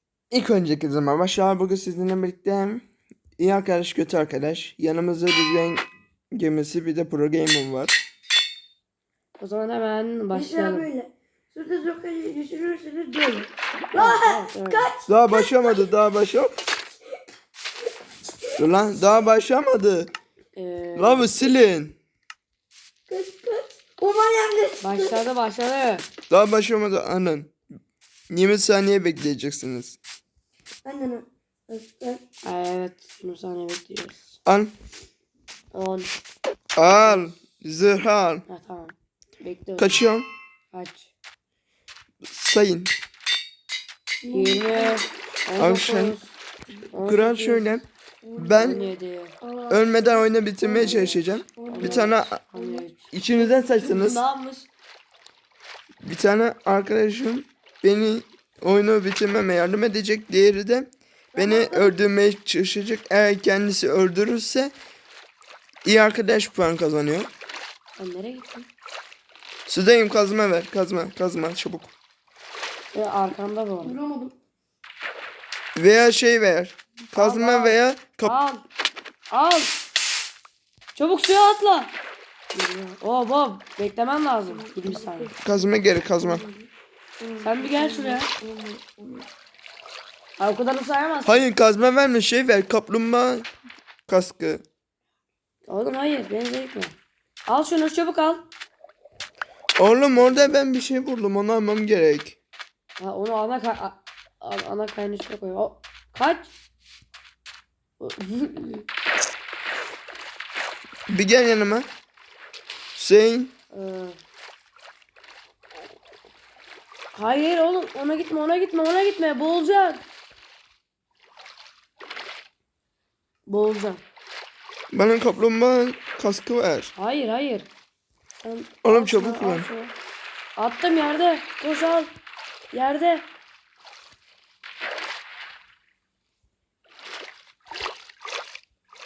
İlk önceki zaman başlar bugün sizinle birlikte iyi arkadaş kötü arkadaş. Yanımızda Rüzgar'ın gemisi bir de Pro Gamer var. O zaman hemen Mesela başlayalım. böyle. Şurada zokayı düşürürsünüz böyle. Evet. Kaç. Daha başlamadı daha başlamadı. Dur lan daha başlamadı. Ee, Lan bu silin. Kaç kaç. O manyak başladı başladı. Daha başlamadı anan. 20 saniye bekleyeceksiniz. Annen. Kaç. Ay, evet. Şimdi saniye bekliyoruz. Al. 10. Al. Zırh al. Ha tamam. Bekliyoruz. Kaçıyorum. Kaç? Sayın. 20. Abi 19. sen- 18, Kral şöyle. Ben 17. ölmeden oyunu bitirmeye çalışacağım. Bir tane 13. içinizden seçsiniz. Bir tane arkadaşım beni oyunu bitirmeme yardım edecek. Diğeri de beni öldürmeye çalışacak. Eğer kendisi öldürürse iyi arkadaş puan kazanıyor. Sen nereye gittin? Sudayım kazma ver. Kazma kazma çabuk. Ee, arkamda bu arada. Vuramadım. Veya şey ver. Kazma Al, al. veya kap Al. Al. Çabuk suya atla. Hop hop. Beklemen lazım. 20 saniye. kazma geri kazma. Sen bir gel şuraya. Ay o kadar da sayamazsın. Hayır kazma verme şey ver. Kaplumbağa kaskı. Oğlum hayır beni zevkme. Al şunu çabuk al. Oğlum orada ben bir şey buldum. Onu almam gerek. Ha, onu ana kay a- a- ana kaynın içine koy. O kaç? Bir gel yanıma. Hüseyin. Ee, Hayır oğlum ona gitme ona gitme ona gitme boğulacaksın. Boğulacaksın. Bana kaplumbağa kaskı ver. Hayır hayır. Sen Oğlum çabuk şunu, al lan. şunu. Attım yerde. Koş al. Yerde.